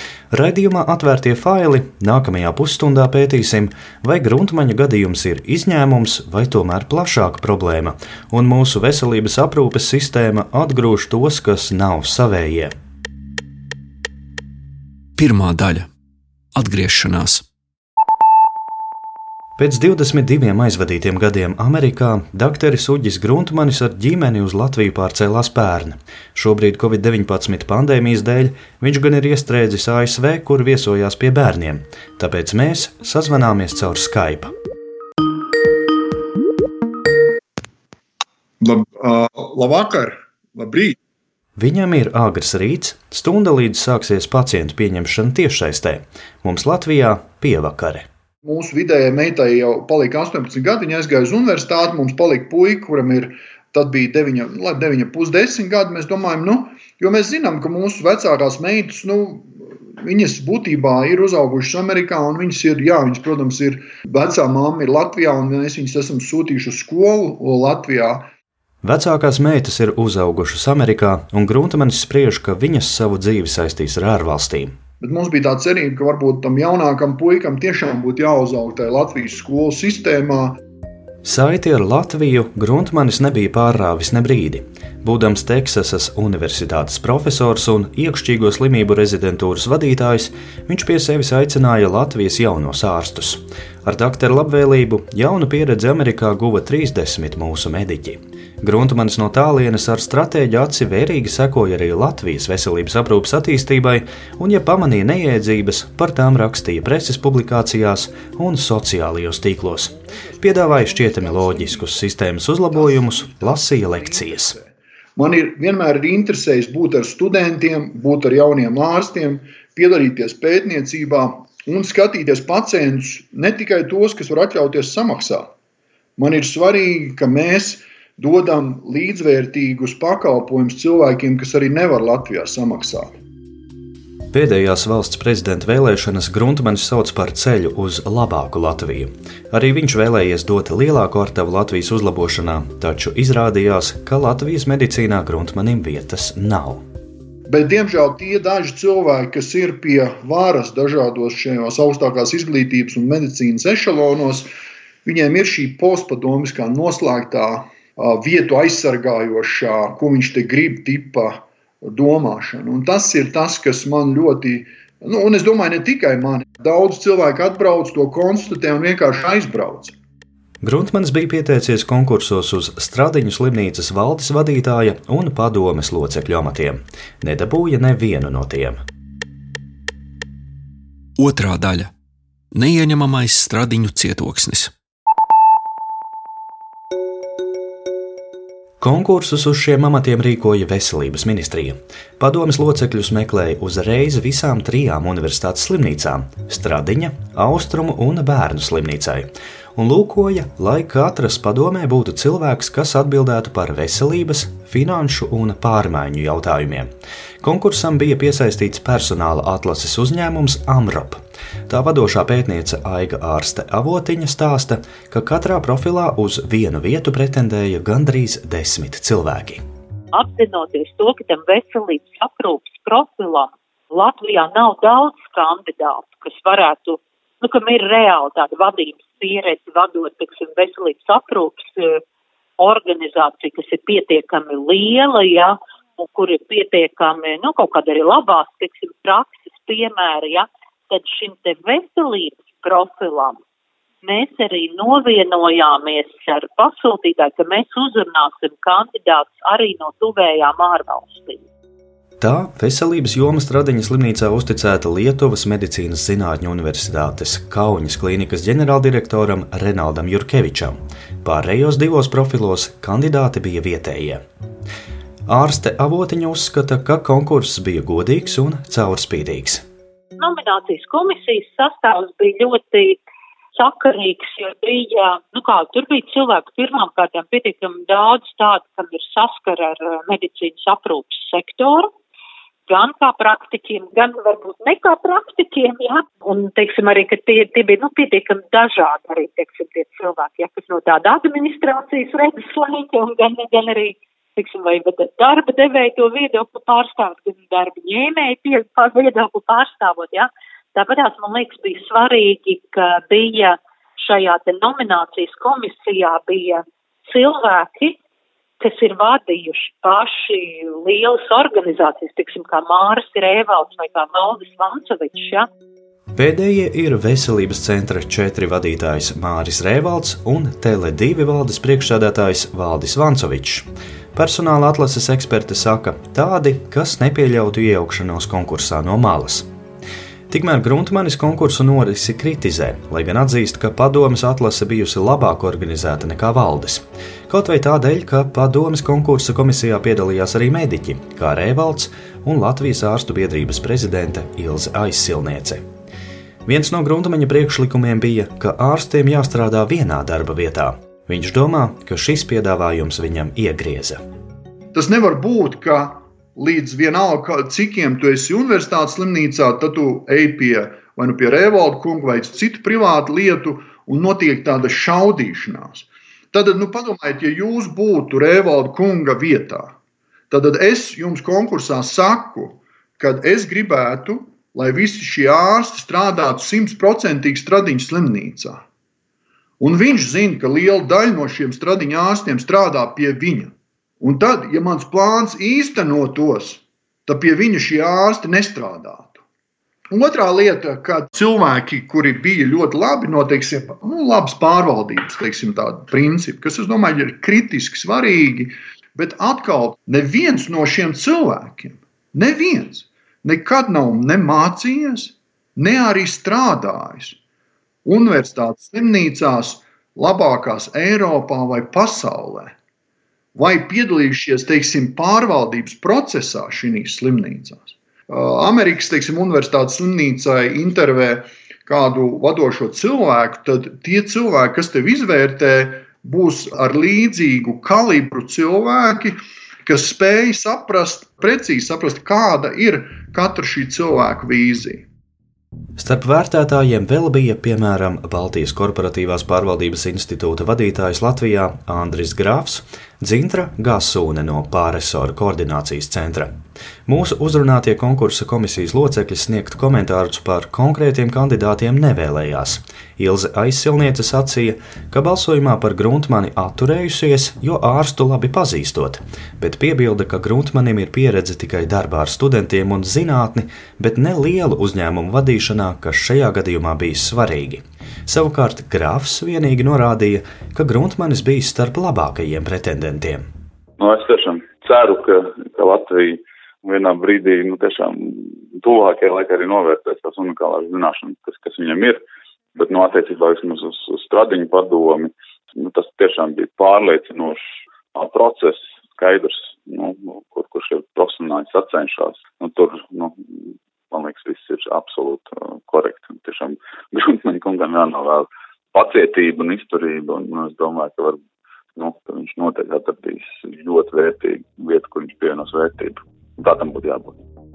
Raidījumā atvērtie faili nākamajā pusstundā pētīsim, vai Gruntmaņa gadījums ir izņēmums vai tomēr plašāka problēma, un mūsu veselības aprūpes sistēma atgrūž tos, kas nav savējie. Pirmā daļa - atgriešanās. Pēc 22 aizvadītiem gadiem Amerikā dakteris Uģis Gruntmanis ar ģimeni uz Latviju pārcēlās pērn. Šobrīd Covid-19 pandēmijas dēļ viņš gan ir iestrēdzis ASV, kur viesojās pie bērniem, tāpēc mēs sazvanāmies caur Skype. Lab, uh, labvakar, labrīt! Viņam ir agrs rīts, stunda līdz sāksies pacientu pieņemšana tiešsaistē. Mums Latvijā pievakare. Mūsu vidējai meitai jau palika 18 gadi, viņa aizgāja uz universitāti. Mums palika puika, kuram ir tad bija 9, 9 pusdesmit gadi. Mēs domājam, nu, jo mēs zinām, ka mūsu vecākās meitas, nu, viņas būtībā ir uzaugušas Amerikā, un viņas ir, jā, viņas, protams, ir vecā mamma ir Latvijā, un mēs viņas esam sūtījuši uz skolu Latvijā. Vecākās meitas ir uzaugušas Amerikā, un Gruntemanis spriež, ka viņas savu dzīvi saistīs ar ārvalstīm. Bet mums bija tā cerība, ka varbūt tam jaunākam puikam tiešām būtu jāuzaug tajā Latvijas skolu sistēmā. Saiti ar Latviju Gruntmanis nebija pārrāvis ne brīdi. Būdams Teksasas Universitātes profesors un iekšķīgo slimību rezidentūras vadītājs, viņš pie sevis aicināja Latvijas jaunos ārstus. Ar doktora labvēlību jaunu pieredzi Amerikā guva 30 mūsu mediķi. Gruntmanis no tālienes ar stratēģu aci vērīgi sekoja arī Latvijas veselības aprūpas attīstībai, un, ja pamanīja neiedzības, par tām rakstīja preses publikācijās un sociālajos tīklos. Piedāvāja šķietami loģiskus sistēmas uzlabojumus, lasīja lekcijas. Man ir vienmēr ir interesējis būt ar studentiem, būt ar jauniem ārstiem, piedalīties pētniecībā un skatīties pacientus, ne tikai tos, kas var atļauties samaksāt. Man ir svarīgi, ka mēs dodam līdzvērtīgus pakalpojumus cilvēkiem, kas arī nevar Latvijā samaksāt. Pēdējās valsts prezidenta vēlēšanas Gruntmanis sauc par ceļu uz labāku Latviju. Arī viņš vēlējies dot lielāku artavu Latvijas uzlabošanā, taču izrādījās, ka Latvijas medicīnā Gruntmanim vietas nav. Bet, diemžēl, tie daži cilvēki, kas ir pie varas dažādos šajos augstākās izglītības un medicīnas ešalonos, viņiem ir šī postpadomiskā noslēgtā vietu aizsargājošā, ko viņš te grib, tipa domāšana. Un tas ir tas, kas man ļoti, nu, un es domāju, ne tikai man, daudz cilvēku atbrauc, to konstatē un vienkārši aizbrauc. Gruntmans bija pieteicies konkursos uz Stradiņu slimnīcas valdes vadītāja un padomes locekļu amatiem. Nedabūja nevienu no tiem. Otra daļa - neieņemamais Stradiņu cietoksnis. Konkursus uz šiem amatiem rīkoja Veselības ministrija. Padomes locekļus meklēja uzreiz visām trijām universitātes slimnīcām - Stradiņa, Austrumu un Bērnu slimnīcai un lūkoja, lai katras padomē būtu cilvēks, kas atbildētu par veselības, finanšu un pārmaiņu jautājumiem. Konkursam bija piesaistīts personāla atlases uzņēmums Amrop. Tā vadošā pētniece Aiga Ārste Avotiņa stāsta, ka katrā profilā uz vienu vietu pretendēja gandrīz desmit cilvēki. Apzinoties to, ka tam veselības aprūpas profilam Latvijā nav daudz kandidātu, kas varētu, nu, kam ir reāli tāda vadības pieredzi vadot, teiksim, veselības aprūpas e, organizāciju, kas ir pietiekami liela, ja, un kur ir pietiekami, nu, kaut kāda arī labās, teiksim, prakses piemēri, ja, tad šim te veselības profilam mēs arī novienojāmies ar pasūtītāju, ka mēs uzrunāsim kandidātus arī no tuvējām ārvalstīm. Tā veselības joma Stradiņa slimnīcā uzticēta Lietuvas Medicīnas Zinātņu Universitātes Kaunas klīnikas ģenerāldirektoram Renaldam Jurkevičam. Pārējos divos profilos kandidāti bija vietējie. Ārste avotiņa uzskata, ka konkurss bija godīgs un caurspīdīgs. Nominācijas komisijas sastāvs bija ļoti sakarīgs, jo bija, nu kā, tur bija cilvēku pirmām kārtām pietiekami daudz tādu, kam ir saskara ar uh, medicīnas aprūpas sektoru, gan kā praktiķiem, gan varbūt ne kā praktiķiem, jā. Un, teiksim, arī, ka tie, tie bija, nu, pietiekami dažādi arī, teiksim, tie cilvēki, jā, kas no tāda administrācijas redzes slēņa, un gan, gan arī, teiksim, vai darba devēja to viedokli pārstāvot, gan darba ņēmēja viedokli pārstāvot, jā. Tāpēc man liekas, bija svarīgi, ka bija šajā te nominācijas komisijā bija cilvēki, kas ir vadījuši paši lielas organizācijas, tiksim, kā Māris Rēvalds vai kā Valdis Vancovičs. Ja? Pēdējie ir Veselības centra četri vadītājs Māris Rēvalds un Tele2 valdes priekšsādātājs Valdis Vancovičs. Personāla atlases eksperte saka, tādi, kas nepieļautu iejaukšanos konkursā no malas. Tikmēr Gruntmanis konkursu norisi kritizē, lai gan atzīst, ka padomas atlase bijusi labāk organizēta nekā valdes. Kaut vai tādēļ, ka padomas konkursa komisijā piedalījās arī mediķi, kā Rēvalds un Latvijas ārstu biedrības prezidente Ilze Aizsilniece. Viens no Gruntmaņa priekšlikumiem bija, ka ārstiem jāstrādā vienā darba vietā. Viņš domā, ka šis piedāvājums viņam iegrieza. Tas nevar būt, ka līdz vienalga, cikiem tu esi universitātes slimnīcā, tad tu ej pie vai nu pie Revolta kunga vai citu privātu lietu un notiek tāda šaudīšanās. Tad, nu, padomājiet, ja jūs būtu Revolta kunga vietā, tad es jums konkursā saku, ka es gribētu, lai visi šie ārsti strādātu simtprocentīgi stradiņu slimnīcā. Un viņš zina, ka liela daļa no šiem stradiņu ārstiem strādā pie viņa. Un tad, ja mans plāns īstenotos, tad pie viņa šie ārsti nestrādātu. Un otrā lieta, ka cilvēki, kuri bija ļoti labi, noteiksim, nu, labas pārvaldības teiksim, principi, kas, domāju, ir kritiski svarīgi, bet atkal neviens no šiem cilvēkiem, neviens, nekad nav ne mācījies, ne arī strādājis universitātes slimnīcās, labākās Eiropā vai pasaulē vai piedalījušies teiksim, pārvaldības procesā šīs slimnīcās. Amerikas teiksim, Universitātes slimnīcai intervē kādu vadošo cilvēku, tad tie cilvēki, kas tev izvērtē, būs ar līdzīgu kalibru cilvēki, kas spēj saprast, precīzi saprast, kāda ir katra šī cilvēka vīzija. Starp vērtētājiem vēl bija piemēram Baltijas Korporatīvās pārvaldības institūta vadītājs Latvijā Andris Grāfs, Dzintra Gasūne no Pāresoru koordinācijas centra. Mūsu uzrunātie konkursa komisijas locekļi sniegt komentārus par konkrētiem kandidātiem nevēlējās. Ilze aizsilniece sacīja, ka balsojumā par Gruntmani atturējusies, jo ārstu labi pazīstot, bet piebilda, ka Gruntmanim ir pieredze tikai darbā ar studentiem un zinātni, bet ne lielu uzņēmumu vadīšanā, kas šajā gadījumā bija svarīgi. Savukārt Grāfs vienīgi norādīja, ka Gruntmanis bija starp labākajiem pretendentiem. Nu, es tiešām ceru, ka, ka Latvija vienā brīdī, nu, tiešām tuvākajā laikā arī novērtēs tās unikālās zināšanas, kas, kas viņam ir. Bet, nu, attiecībā vismaz uz, uz stradiņu padomi, nu, tas tiešām bija pārliecinošs process, skaidrs, nu, kur, kur šie profesionāļi sacenšās. Nu, tur, nu, man liekas, viss ir absolūti uh, korekti. Tiešām Gruntmaņa kungam jānovēl pacietība un izturība, un, es domāju, ka, var, nu, ka viņš noteikti atradīs ļoti vērtīgu vietu, kur viņš pievienос vērtību. Tā tam būtu jābūt.